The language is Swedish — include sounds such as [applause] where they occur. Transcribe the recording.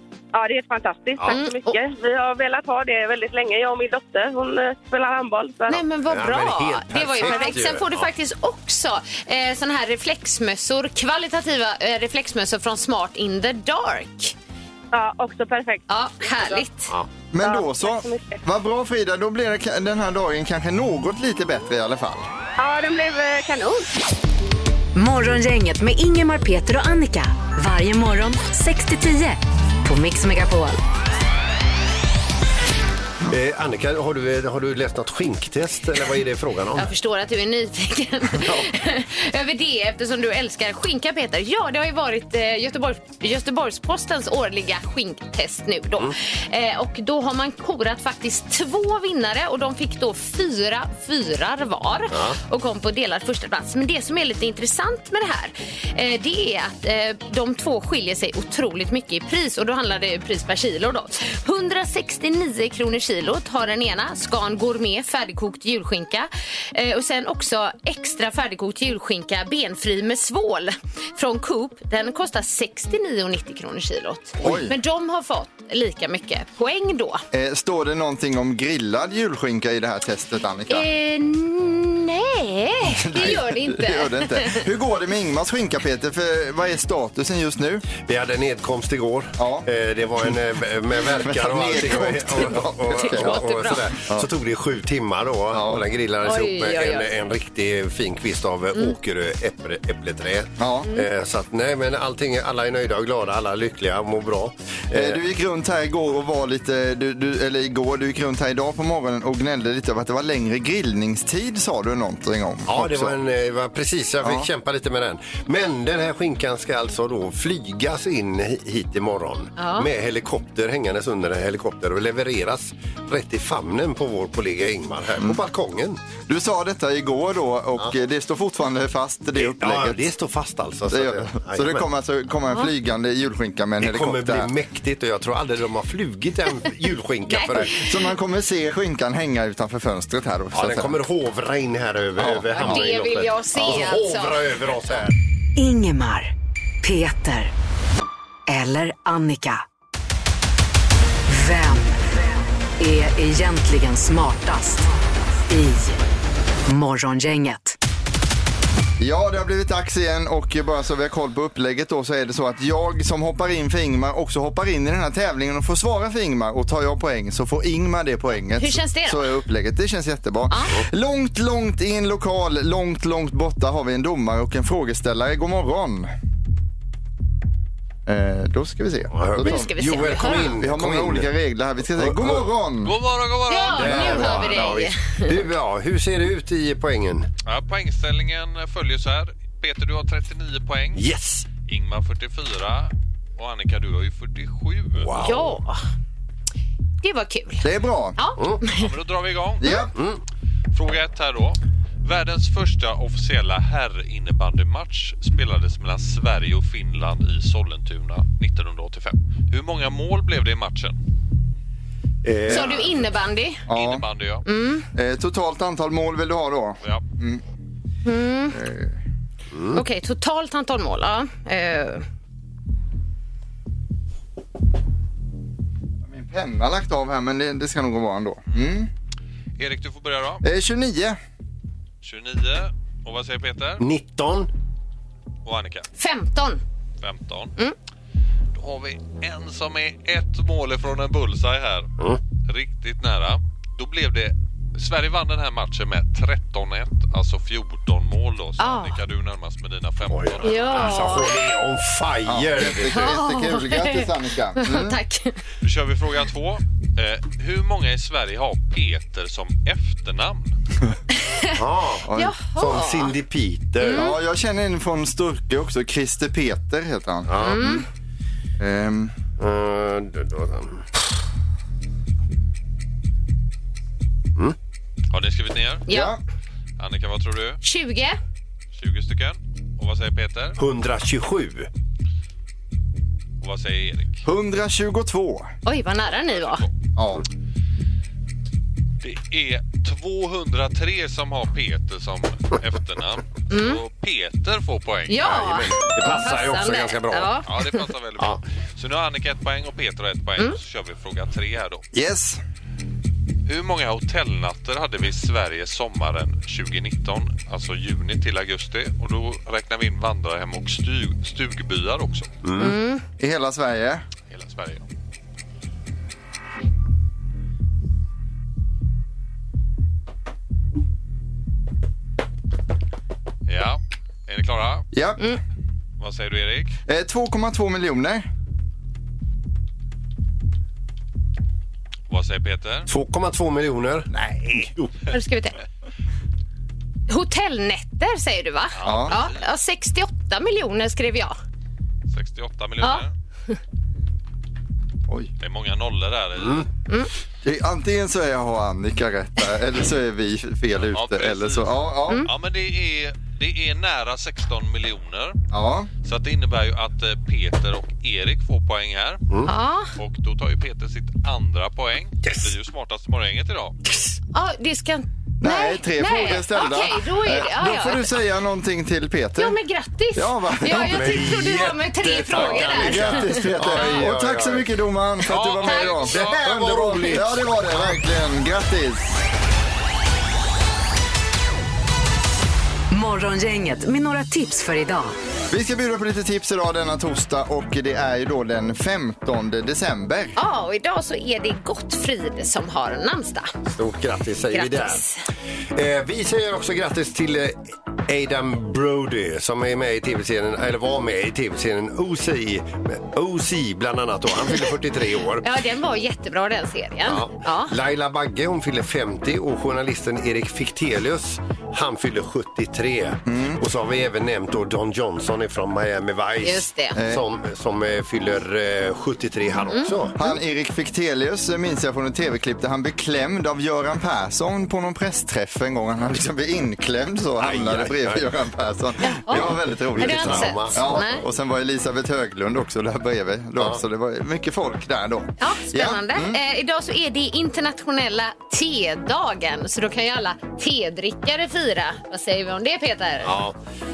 Ja, det är helt fantastiskt. Tack så mycket. Vi har velat ha det väldigt länge, jag och min dotter. Hon eh, spelar handboll. Så. Nej men vad Ja, bra. men helt det var ju perfekt perfekt. ju. Sen får du Ja. faktiskt också eh, såna här reflexmössor, kvalitativa eh, reflexmössor från Smart in the Dark. Ja, också perfekt. Ja, härligt. Men Ja, då tack så. så mycket. Vad bra Frida, då blir det ka- den här dagen kanske något lite bättre i alla fall. Ja, den blev eh, kanon. Morgongänget med Ingemar, Peter och Annika. Varje morgon 6 till 10 på Mix Megapol. Eh, Annika, har du, har du läst något skinktest eller vad är det frågan om? Jag förstår att du är nyfiken [laughs] [laughs] över det eftersom du älskar skinka Peter. Ja, det har ju varit eh, Göteborg, Göteborgs-Postens årliga skinktest nu då. Mm. Eh, och då har man korat faktiskt två vinnare och de fick då fyra fyrar var och kom på delad första plats. Men det som är lite intressant med det här eh, det är att eh, de två skiljer sig otroligt mycket i pris och då handlar det pris per kilo då. 169 kronor kilot har den ena, Scan Gourmet färdigkokt julskinka eh, och sen också extra färdigkokt julskinka benfri med svål från Coop. Den kostar 69,90 kronor kilot. Oj. Men de har fått lika mycket poäng då. Eh, står det någonting om grillad julskinka i det här testet Annika? Eh, nej, [laughs] det gör det inte. Det gör det inte. Hur går det med Ingmars skinka Peter? För vad är statusen just nu? Vi hade nedkomst igår. Ja. Eh, det var en eh, med [laughs] verkar och allting. Och, Nedkomst. och, och, Det och, låter och, bra. sådär. Så tog det sju timmar då och den grillades Oj, ihop med oj, oj. En, en riktig fin kvist av mm. Åkerö äpple, äppleträd. Ja. Eh, så att nej men allting, alla är nöjda och glada, alla är lyckliga och mår bra. Eh, Du gick runt här igår och var lite, du, du, eller igår, du gick runt här idag på morgonen och gnällde lite över att det var längre grillningstid sa du någonting om. Ja, det var, en, eh, var precis. Jag fick Ja. kämpa lite med den. Men den här skinkan ska alltså då flygas in hi- hit imorgon Ja. med helikopter hängandes under en helikopter och levereras rätt i famnen på vår kollega Ingmar här Mm. på balkongen. Du sa detta igår då och eh, det står fortfarande fast det upplägget. Ja, det står fast alltså. Det gör det. Så det kommer alltså komma en flygande julskinka med en det kommer helikopter. bli mäktigt och jag tror aldrig de har flugit en julskinka [laughs] förut. Så man kommer se skinkan hänga utanför fönstret här så Ja, den kommer hovra in här över, Ja. över hamnen. det vill jag se, ja, alltså. Hovra över oss här. Ingemar, Peter eller Annika. Vem är egentligen smartast i Morgongänget? Ja, det har blivit dags igen och bara så vi har koll på upplägget då så är det så att jag som hoppar in för Ingmar också hoppar in i den här tävlingen och får svara för Ingmar och tar jag poäng så får Ingmar det poänget. Hur känns det då? Så är upplägget. Det känns jättebra. Långt, långt i en lokal, långt, långt borta har vi en domare och en frågeställare. God morgon. Eh, då ska vi se. Nu ska vi se. Joel, kom in. Vi har kom många in. olika regler här. Vi ska säga god morgon. God morgon, god morgon! Ja, nu hör vi dig. Du, ja, hur ser det ut i poängen? Ja, poängställningen följer så här. Peter, du har 39 poäng. Yes! Ingmar 44. Och Annika, du har ju 47. Wow. Ja, det var kul. Det är bra. Ja. Ja, men då drar vi igång. Ja. Fråga ett här då. Världens första officiella herrinnebandymatch spelades mellan Sverige och Finland i Sollentuna 1985. Hur många mål blev det i matchen? Eh, Sa du innebandy? Ja. Innebandy, ja. Eh, totalt antal mål vill du ha då? ja. Okej, totalt antal mål. Ja. Eh, Min penna har lagt av här men det, det ska nog gå bra ändå. Mm. Erik, du får börja då. Eh, 29. 29. Och vad säger Peter? 19. Och Annika? 15. 15. Då har vi en som är ett mål ifrån en bullseye här. Riktigt nära. Då blev det Sverige vann den här matchen med 13-1, alltså 14 mål då. Så Ah. Annika, du är närmast med dina 15. Ja. Alltså hon är on fire. Jättekul, jättekul. Grattis Annika. [laughs] Mm. Tack. Nu kör vi fråga två. Eh, hur många i Sverige har Peter som efternamn? [laughs] Ja, Jaha. som Cindy Peter. Ja, jag känner en från Sturke också. Christer Peter heter han. Ja. Ehm, Eh, då- då- Har ni skrivit ner? Ja. Annika, vad tror du? 20. 20 stycken. Och vad säger Peter? 127. Och vad säger Erik? 122. Oj, vad nära ni var. Ja. Det är 203 som har Peter som efternamn. Så Peter får poäng. Ja. Det passar ju också ganska bra. Ja. Ja, det passar väldigt bra. Så nu har Annika ett poäng och Peter har ett poäng. Så kör vi fråga tre här då. Yes. Hur många hotellnatter hade vi i Sverige sommaren 2019? Alltså juni till augusti. Och då räknar vi in vandrarhem och stug, stugbyar också. I hela Sverige. Hela Sverige. Ja, är ni klara? Ja. Vad säger du Erik? Eh, 2,2 miljoner. Vad säger Peter? 2,2 miljoner. Nej. Nu ska vi se. Hotellnätter säger du va? Ja. Ja, ja 68 miljoner skrev jag. 68 miljoner. [laughs] Oj. Det är många nollor där. Det är, antingen så är jag och Annika rätt där, eller så är vi fel ute. precis. eller så, ja, ja, Ja, men det är, det är nära 16 miljoner. ja. Så att det innebär ju att eh, Peter och Erik får poäng här. Ja. Och då tar ju Peter sitt andra poäng. Yes. Det är ju smartast morgongänget idag. ja, det ska... Nej, tre frågor är ställda. Okej, då är det... Eh, Ja, Då ja. får du säga någonting till Peter. Ja, men grattis! Ja, va? ja jag trodde du var med tre frågor där. Grattis Peter! Och tack så mycket domaren för att Ja, du var med idag. Det här var roligt. Ja, det var det verkligen. Grattis! Morgongänget med några tips för idag. Vi ska bjuda på lite tips idag denna torsdag och det är ju då den 15 december. Ja, och idag så är det Gottfrid som har namnsdag. Stort grattis säger Grattis. vi där. Eh, vi säger också grattis till eh, Adam Brody som är med i tv-serien, eller var med i tv-serien OC, OC bland annat då. Han fyller 43 år. Ja, den var jättebra den serien. Ja. Ja. Laila Bagge hon fyller 50 och journalisten Erik Fichtelius han fyller 73. Mm. Och så har vi även nämnt då Don Johnson från Miami Vice Just det. som, som eh, fyller eh, 73 han Mm. också. Han Erik Fichtelius eh, minns jag från ett tv-klipp där han blev klämd av Göran Persson på någon pressträff en gång. Han liksom blev inklämd så och hamnade aj, bredvid aj. Göran Persson. Det var väldigt roligt. Har jag inte sett. Ja, Nej. och sen var Elisabeth Höglund också där bredvid. Då, Ja. Så det var mycket folk där då. Ja, spännande. Ja, mm. Eh, idag så är det internationella tedagen, så då kan ju alla tedrickare fira. Vad säger vi om det, Peter? Ja.